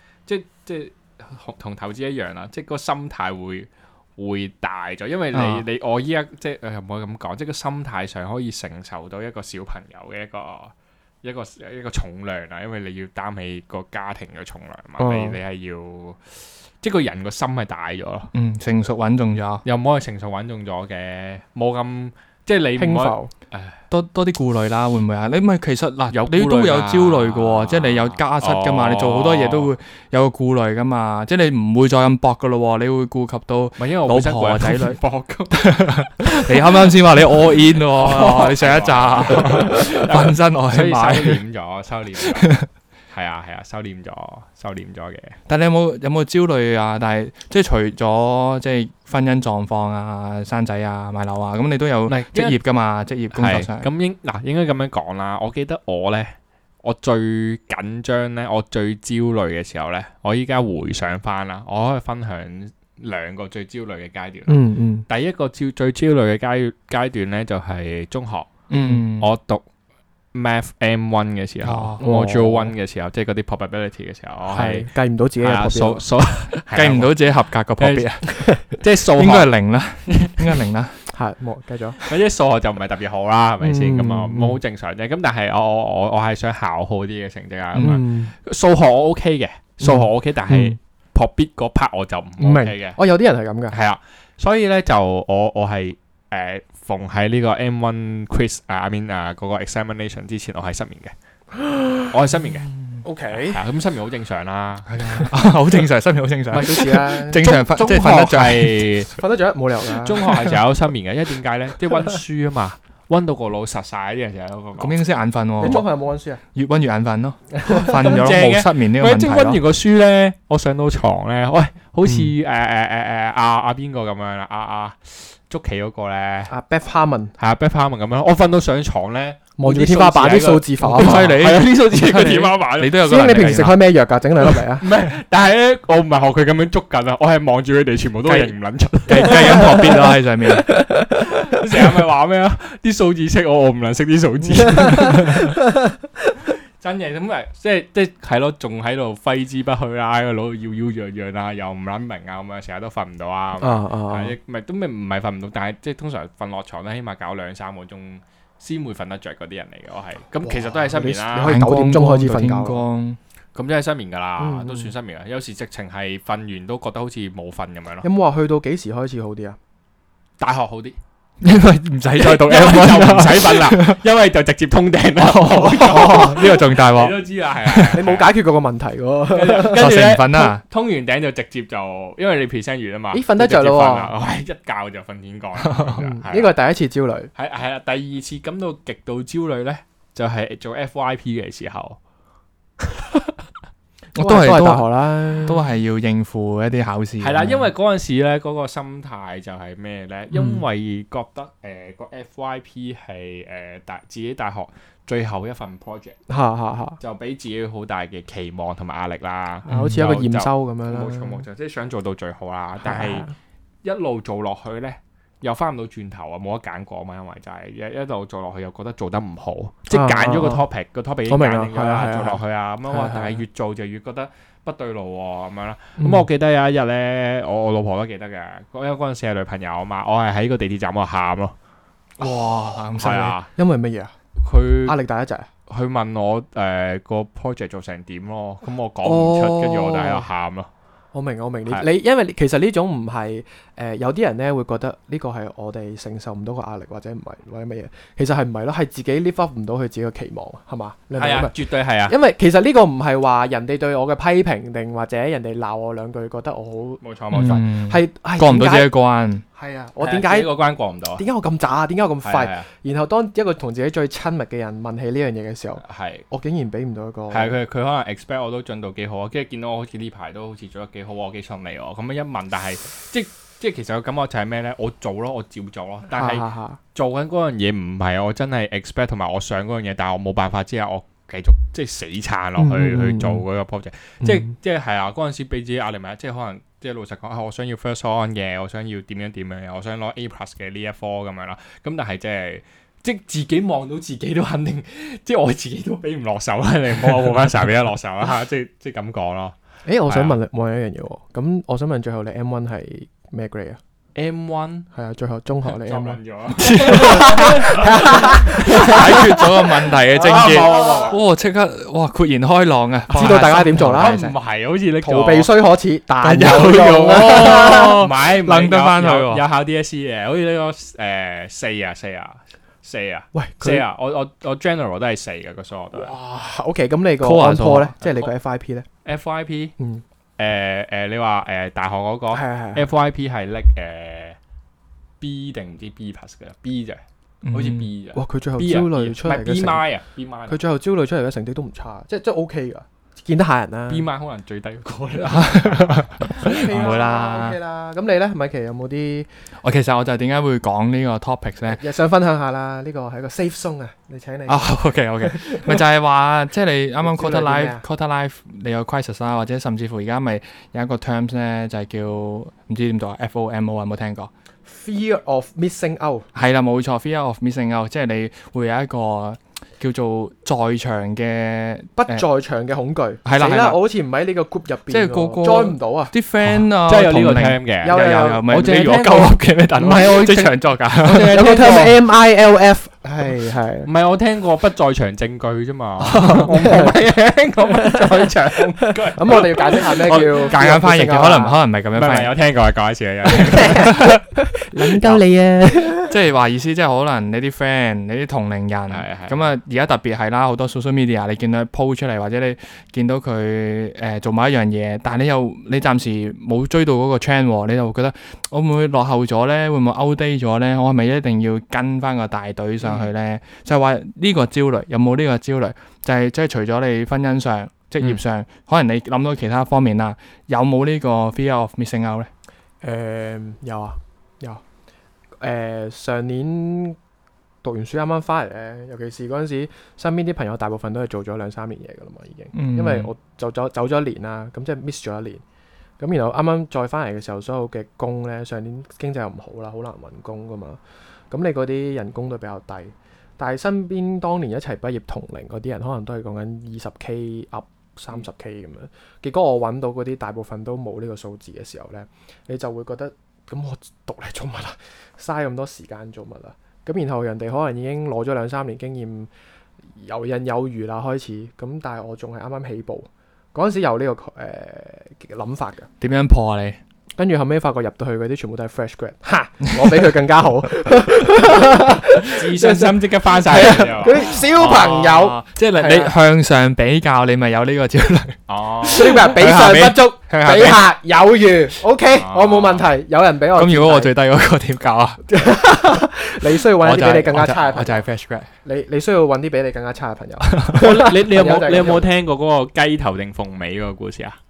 即即同同投資一樣啦，即係個心態會會大咗，因為你、啊你我依家即係誒唔可以咁講，即係個心態上可以承受到一個小朋友嘅一個一個一個重量啊，因為你要擔起個家庭嘅重量嘛，哦你你係要即係個人個心係大咗咯，嗯，成熟穩重咗，又唔可以成熟穩重咗嘅，冇咁即係你輕唔可以。浮多多啲顧慮啦，會唔會啊？你咪其實嗱，有你都會有顧慮㗎焦慮嘅喎，即係你有家室噶嘛，哦你做好多嘢都會有個顧慮噶嘛，即係你唔會再咁搏嘅咯喎，你會顧及到 唔係因為我老本身婆啊個人仔女搏㗎 你啱啱先話你 all in 哦 喎，你上一集瞓身外所以收賣，斂咗，收斂咗。係啊係啊，收斂咗，收斂咗嘅。但你有冇有冇焦慮啊？但係即係除咗即係婚姻狀況啊、生仔啊、買樓啊，咁你都有唔係職業噶嘛？職業工作係上咁應嗱應該咁樣講啦。我記得我咧，我最緊張咧，我最焦慮嘅時候咧，我依家回想翻啦，我可以分享兩個最焦慮嘅階段。嗯嗯，第一個焦最焦慮嘅階階段咧，就係中學，嗯，我讀唔 Math M one 嘅時候哦，Module one 嘅時候，即係嗰啲 probability 嘅時候，我係係計唔到自己係嘅啊 pop 數 bill 數 計唔，係啊到自己合格個 p o b 啊，即係數應該學，係 零啦，應該係零啦。 係冇繼續。即係數學就唔係特別好啦，係咪嗯先咁啊？嗯咁好正常啫。咁但係我我我我係想考好啲嘅成績啊。咁樣嗯，數學我 OK 嘅，數學我 OK，但係 probit 嗰 part 我就嗯唔明 OK 嘅。我有啲人係咁嘅，係啦，所以咧就我我係誒、呃逢喺呢個 M one quiz 啊，I mean 啊嗰個 examination 之前，我係失眠 嘅，我係失眠嘅， OK，係啊咁失眠好正常啦，好正常，失眠好正唔常係，小事 啦，正常瞓中即中係瞓得學着。係瞓得着冇理由㗎。中學係成日有失眠嘅，因為點解咧？即係温書啊嘛，温到個腦實晒啲人成日都咁應該先眼瞓你中喎，學有冇温書啊？越温越眼瞓咯，瞓咗咯正嘅冇失眠呢個喂，即係温問完題咯。個書咧，我上到床咧，喂，好似嗯誒誒誒誒阿阿邊個咁樣啦，阿阿捉棋嗰個咧，啊，Beth Harmon 係啊 b e t h a m 咁樣，我瞓到上床咧。望住個天花板啲數字浮啊嘛咁犀利係啊，呢數字係個天花板。你都有師個兄，你能力平時食㗎開咩藥㗎？整兩粒嚟啊！唔係，但係咧，我唔係學佢咁樣捉緊啊，我係望住佢哋全部都計認唔撚出。計計緊學邊啦喺上面。成日咪話咩啊？啲數字識我，我唔能識啲 數字。真嘅，咁咪即係即係係咯，仲喺度揮之不去啊啦，個腦搖搖揚揚啊，又唔撚明啊，咁樣成日都瞓唔到啊。咁啊樣啊係咪都咪唔係瞓唔到，但係即係通常瞓落床咧，起碼搞兩三個鐘先會瞓得着嗰啲人嚟嘅，我係咁其實都係失眠啦。你可以九點鐘開始瞓覺眼光咁真係失眠㗎啦，嗯都算失眠啊！有時直情係瞓完都覺得好似冇瞓咁樣咯。有冇話去到幾時開始好啲啊？大學好 啲，因為唔使再讀因為 M 就 one 唔使瞓啦，因為就直接通頂啦。哦呢個仲大你鑊，都知啦，係啊，你冇解決過個問題喎。跟索住性唔咧，瞓啦。通完頂就直接就，因為你 present 完啊嘛。咦瞓得着咯喎 喎，一覺就瞓天 光啦。咁嗯樣呢個係第一次焦慮。啊係係啊啦，第二次感到極度焦慮咧，就係做 FYP 嘅時候。我都係都係都大係學啦。都係要應付一啲考嗯試。係啦，因為嗰陣時咧，嗰、個心態就係咩咧？嗯因為覺得誒個、FYP 係誒、大自己大學最後一份 project，嚇嚇嚇，就俾自己好大嘅期望同埋壓力啦。好似一個驗收咁樣啦。冇錯冇錯，即係想做到最好啦。但係係啊一路做落去咧，又翻唔到轉頭啊，冇得揀過嘛，因為就係一一路做落去又覺得做得唔好，即係揀咗個啊 topic，個 topic 已我經明揀啊定㗎係啊係啊啦，做落去啊咁樣係哇啊！但係啊係越做就越覺得不對路喎咁樣啦。嗯咁我記得有一日咧，我我老婆都記得嘅，因為嗰陣時係女朋友啊嘛，我係喺個地鐵站嗰度喊咯，哇咁犀係利，啊，因為乜嘢啊？壓佢力大一滯。佢問我誒個 project 做成點咯，咁我講唔出，跟住我就喺度喊咯，我明我明你係你，因為其實呢種唔係誒有啲人咧會覺得呢個係我哋承受唔到個壓力或者唔係或者乜嘢，其實係唔係咯？係自己 live up 唔到佢自己嘅期望係嘛？你明唔係明啊啊，？絕對係啊，因為其實呢個唔係話人哋對我嘅批評，定或者人哋鬧我兩句覺得我冇好錯冇錯，嗯係係過唔到自己點解嘅關，係啊，我係啊點自己解個關過唔到啊？點解我咁渣啊？點解我咁係廢？啊然後當一個同自己最親密嘅人問起呢樣嘢嘅時候，係我竟然俾唔到一個係啊佢佢可能 expect 我都進度幾好啊，跟住見到我好似呢排都好似做得幾好喎，我幾順利喎，咁樣一問，但係即即其實個感覺就係咩咧？我做咯，我照做咯，但係。哈哈哈做緊嗰樣嘢唔係我真係 expect 同埋我想嗰樣嘢，但係我冇辦法之下，我繼續即係死撐落去、嗯嗯嗯去做嗰個 project，、即係嗯即係係啊！嗰陣時俾自己壓力咪，即係可能即係老實講啊，我想要 first on 嘅，我想要點樣點樣嘅，我想攞 A plus 嘅呢一科咁樣啦。咁但係即係。即係自己望到自己都肯定， 即係我自己都俾唔落手啦。你唔好話我冇翻俾得落手啦， 即係即係咁講咯。誒，我想係問啊你問一樣嘢喎。咁我想問最後你 M one 係咩 grade 啊？ M one 係啊，最後中學你 M one 問咗，啊解決咗個問題嘅症啊結。冇冇冇哇！即刻哇豁然開朗啊！知道大家點做啦啊唔係好似你逃避雖可恥，但有有用用啊！啊 唔！係，唔係楞得返去喎有有考 DSE 嘅，好似呢個誒四啊四啊四啊喂，四佢啊，我我我 general 都係四嘅個數學都係。哇，OK，咁你個 Core 啊 on call 咧數，即係你個 FIP 咧， FYP 嗯，誒誒，呃你話誒大學嗰個係係係 FYP 係拎誒 B 定唔知 B plus 嘅 B 啫，好似 B 啫哇，佢最後 B 啊焦，B 啊慮出嚟唔係 B 嘅成， my 啊，B my 佢最後焦慮出嚟嘅成績都唔差，即即 OK 噶，見得下人啦 B my 可能最低嗰個啦。 ，OK 唔會啦，OK 啦。咁你咧，米奇有冇啲嗯我其實我就點解會講呢個 topics 咧？又想分享下啦？呢個係一個 safe zone 啊，你請你啊，OK OK，咪就係話，即係你啱啱 quarter 你知道啲咩啊 life quarter life 你有 crisis 啊啦，或者甚至乎而家咪有一個 terms 咧，就係叫唔知點讀啊，FOMO 有冇聽過？ fear of missing out，係啦，冇錯，fear of missing out，即係你會有一個叫做在場嘅不在場嘅恐懼。係啦死係啦我好似唔喺呢個 group 入邊喎，即係個個 join 唔到啊！啲 friend 啊， 哦真係有呢個同齡 term 嘅，有有有有咪我淨係你如果聽鳩過噏嘅咩？但唔係 我即係淨長作㗎。我淨係 有個聽 term 過 M I L F，係係唔係我聽過不在場證據啫 嘛，我唔係聽過不 在場恐懼。咁我哋要解釋下咩我叫夾硬翻譯嘅，可能可能唔係咁唔樣係唔係翻譯，有聽過啊，講一次啊，諗鳩你啊！即係話意思即係可能你啲 friend、你啲同齡人，係係咁啊而家特別係啦，好多 social media 你見到佢 po 出嚟，或者你見到佢誒做某一樣嘢，但係你又你暫時冇追到嗰個 trend 喎，你就會覺得我會唔會落後咗咧？會唔會 outdate 咗咧？我係咪一定要跟翻個大隊上去咧？就係話呢個焦慮有冇呢個焦慮？就係即係除咗你婚姻上、職業上，可能你諗到其他方面啦，有冇呢個 fear of missing out 咧？誒有啊有啊誒上年讀完書啱啱翻嚟咧，尤其是嗰陣時身邊啲朋友大部分都係做咗兩三年嘢㗎啦嘛，已經。嗯因為我就走走咗一年啦，咁即係 miss 咗一年。咁然後啱啱再翻嚟嘅時候，所有嘅工呢，上年經濟又唔好啦，好難揾工噶嘛。咁你嗰啲人工都比較低，但係身邊當年一齊畢業同齡嗰啲人，可能都係講緊二十 K up 三十 K 咁樣。結果我揾到嗰啲大部分都冇呢個數字嘅時候呢，你就會覺得咁我讀嚟做乜啊？嘥咁多時間做乜啊？咁然後人哋可能已經攞咗兩三年經驗，游刃有餘啦，開始咁，但係我仲係啱啱起步嗰陣時有呢、個誒諗、法嘅，點樣破啊你？跟住後尾發覺入到去嗰啲全部都係 fresh grad，嚇 我比佢更加好，嗰自信心即刻翻 晒嚟啊啲小朋友，哦即係你係啊你向上比較，你咪有呢個焦慮。哦，所以話比上不足， 向下比比下有餘，OK，啊我冇問題，有人比我咁如果我最最低嗰個點搞啊？ 你需要揾我一就啲係比你更加差嘅我朋就友，係 fresh grad。你你需要揾啲比你更加差嘅朋 友，你你有有就冇係你有冇咁聽過嗰個雞頭定鳳尾嗰個故事啊？